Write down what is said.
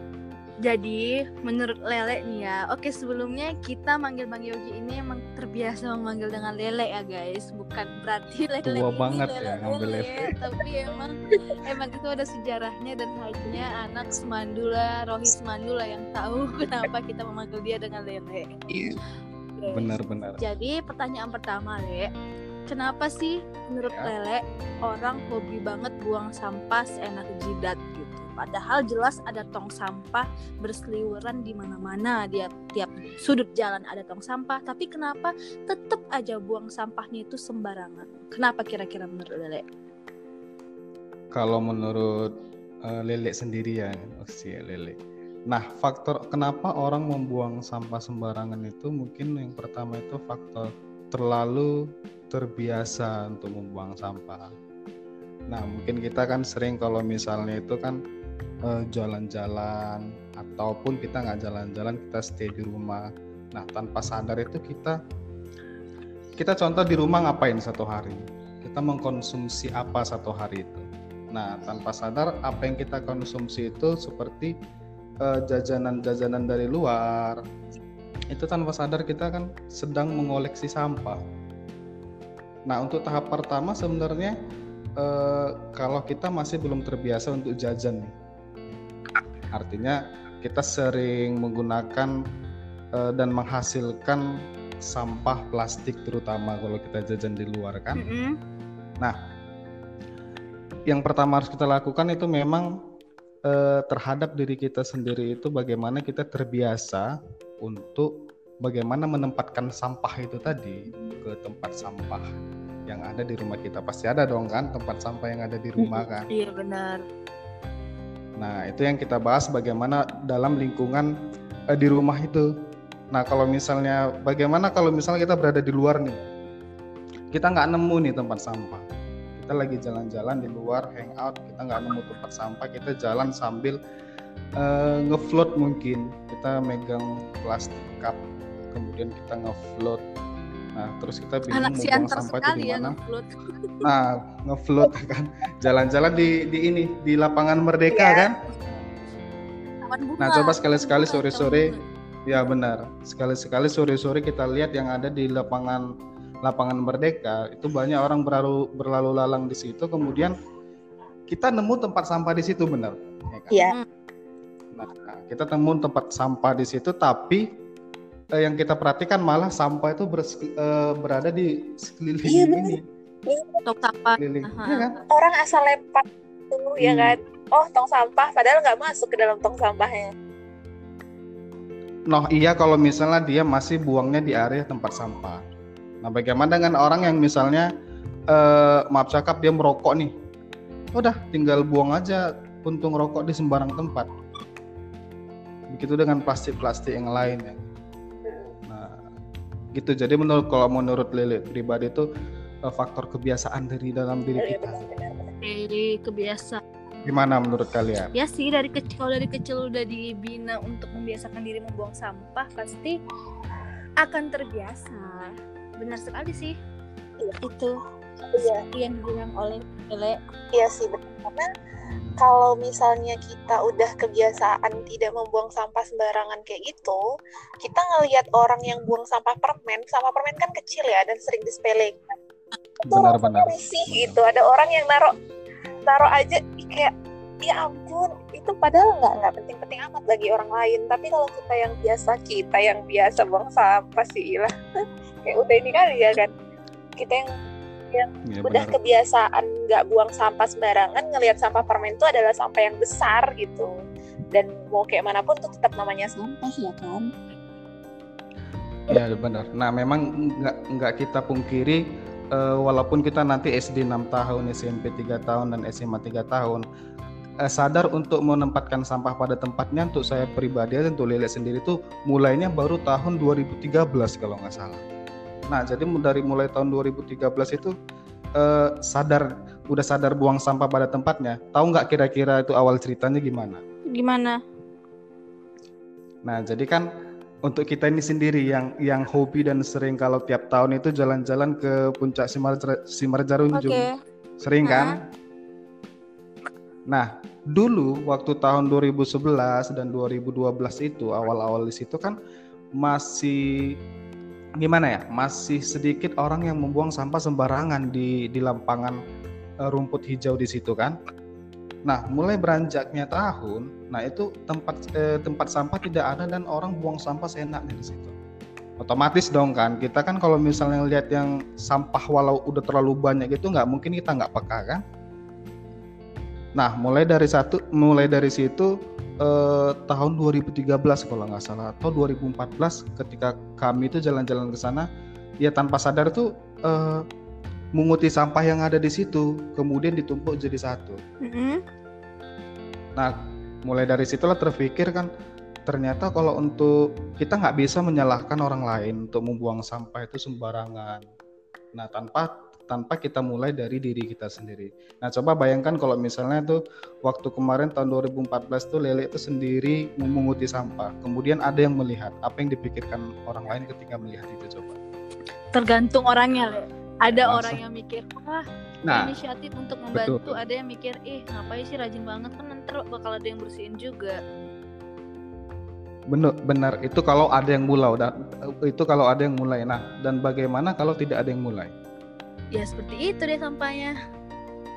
Jadi menurut Lele nih ya, oke sebelumnya kita manggil Bang Yogi ini emang terbiasa memanggil dengan Lele ya guys, bukan berarti Lele Tua ini banget Lele ya ngambil Lele, tapi emang emang itu ada sejarahnya dan hanya anak Semandula, Rohi Semandula yang tahu kenapa kita memanggil dia dengan Lele. Benar-benar. Jadi pertanyaan pertama Le, kenapa sih menurut Ya. Lele orang hobi banget buang sampah seenak jidat gitu? Padahal jelas ada tong sampah berseliweran di mana-mana, dia tiap sudut jalan ada tong sampah, tapi kenapa tetap aja buang sampahnya itu sembarangan? Kenapa kira-kira menurut Lele? Kalau menurut eh, Lele sendirian, oh si Lele. Nah, faktor kenapa orang membuang sampah sembarangan itu mungkin yang pertama itu faktor terlalu terbiasa untuk membuang sampah. Nah, mungkin kita kan sering kalau misalnya itu kan eh, jalan-jalan ataupun kita nggak jalan-jalan kita stay di rumah. Nah, tanpa sadar itu kita kita contoh di rumah ngapain satu hari? Kita mengkonsumsi apa satu hari itu? Nah, tanpa sadar apa yang kita konsumsi itu seperti eh, jajanan-jajanan dari luar. Itu tanpa sadar kita kan sedang mengoleksi sampah. Nah, untuk tahap pertama sebenarnya eh, kalau kita masih belum terbiasa untuk jajan. Artinya kita sering menggunakan eh, dan menghasilkan sampah plastik terutama kalau kita jajan di luar kan. Mm-mm. yang pertama harus kita lakukan itu memang eh, terhadap diri kita sendiri itu bagaimana kita terbiasa untuk bagaimana menempatkan sampah itu tadi ke tempat sampah yang ada di rumah kita pasti ada dong kan tempat sampah yang ada di rumah kan Iya benar. Nah itu yang kita bahas bagaimana dalam lingkungan eh, di rumah itu. Nah kalau misalnya bagaimana kalau misalnya kita berada di luar nih? Kita nggak nemu nih tempat sampah. Kita lagi jalan-jalan di luar hangout kita nggak nemu tempat sampah kita jalan sambil eh, ngefloat mungkin. Kita megang plastik cup kemudian kita ngefloat nah terus kita bingung Anak mau buang siantar sampah itu sekali di ya mana ngefloat. nah ngefloat kan. Jalan-jalan di di ini di lapangan merdeka Iya. kan? Nah coba sekali-sekali sore-sore. ya benar. Sekali-sekali sore-sore kita lihat yang ada di lapangan lapangan merdeka itu banyak orang berlalu berlalu lalang di situ. Kemudian kita nemu tempat sampah di situ benar. Ya kan? Iya. Nah, kita temu tempat sampah di situ, tapi eh, yang kita perhatikan malah sampah itu bers- eh, berada di sekeliling Iya, bener. ini, Tong sampah. sekeliling, Aha. Iya kan? Orang asal lempar tuh ya Hmm. kan. Oh, tong sampah padahal nggak masuk ke dalam tong sampahnya. Noh iya kalau misalnya dia masih buangnya di area tempat sampah. Nah, bagaimana dengan orang yang misalnya eh, maaf cakap dia merokok nih, udah tinggal buang aja puntung rokok di sembarang tempat. Begitu dengan plastik-plastik yang lain ya. Gitu. Jadi menurut kalau menurut Lele pribadi itu eh, faktor kebiasaan dari dalam diri Iya kita. Dari kebiasaan. Gimana menurut kalian? Ya sih dari kecil kalau dari kecil udah dibina untuk membiasakan diri membuang sampah pasti akan terbiasa. Benar sekali sih. Itu Iya. yang dibilang oleh Lele. Iya sih benar. Karena kalau misalnya kita udah kebiasaan tidak membuang sampah sembarangan kayak gitu, kita ngelihat orang yang buang sampah permen, sampah permen kan kecil ya dan sering disepelekan. Itu rasanya risih gitu. Ada orang yang naruh naruh aja kayak ya ampun itu padahal nggak nggak penting-penting amat bagi orang lain tapi kalau kita yang biasa kita yang biasa buang sampah sih ilah kayak udah ini kali ya kan kita yang Ya, udah benar. kebiasaan nggak buang sampah sembarangan ngelihat sampah permen itu adalah sampah yang besar gitu dan mau kayak mana pun tuh tetap namanya sampah ya kan Ya benar. Nah memang nggak nggak kita pungkiri eh, walaupun kita nanti SD 6 tahun, SMP 3 tahun dan SMA 3 tahun eh, sadar untuk menempatkan sampah pada tempatnya untuk saya pribadi dan untuk Lele sendiri tuh mulainya baru tahun 2013 kalau nggak salah. Nah jadi dari mulai tahun 2013 itu eh, sadar udah sadar buang sampah pada tempatnya. Tahu nggak kira-kira itu awal ceritanya gimana? Gimana? Nah, jadi kan untuk kita ini sendiri yang yang hobi dan sering kalau tiap tahun itu jalan-jalan ke puncak Simar Simarjarunjung. Oke. Sering kan? Nah, dulu waktu tahun 2011 dan 2012 itu awal-awal di situ kan masih gimana ya? Masih sedikit orang yang membuang sampah sembarangan di di lapangan eh, rumput hijau di situ kan. Nah, mulai beranjaknya tahun, nah itu tempat eh, tempat sampah tidak ada dan orang buang sampah seenaknya di situ. Otomatis dong kan, kita kan kalau misalnya lihat yang sampah walau udah terlalu banyak gitu nggak mungkin kita nggak peka kan. Nah, mulai dari satu, mulai dari situ eh, tahun 2013 kalau nggak salah atau 2014 ketika kami itu jalan-jalan ke sana, ya tanpa sadar tuh eh, menguti sampah yang ada di situ, kemudian ditumpuk jadi satu. Mm-mm. Nah, mulai dari situlah terpikir kan ternyata kalau untuk kita nggak bisa menyalahkan orang lain untuk membuang sampah itu sembarangan. Nah, tanpa tanpa kita mulai dari diri kita sendiri. Nah, coba bayangkan kalau misalnya tuh waktu kemarin tahun 2014 tuh Lele itu sendiri memunguti sampah. Kemudian ada yang melihat, apa yang dipikirkan orang lain ketika melihat itu coba. Tergantung orangnya, Le. Ada Masa? orang yang mikir, wah Nah, inisiatif untuk membantu. betul. Ada yang mikir, ih ngapain sih rajin banget kan nanti bakal ada yang bersihin juga. Benar benar itu kalau ada yang mulai dan itu kalau ada yang mulai. Nah, dan bagaimana kalau tidak ada yang mulai? Ya seperti itu deh sampahnya.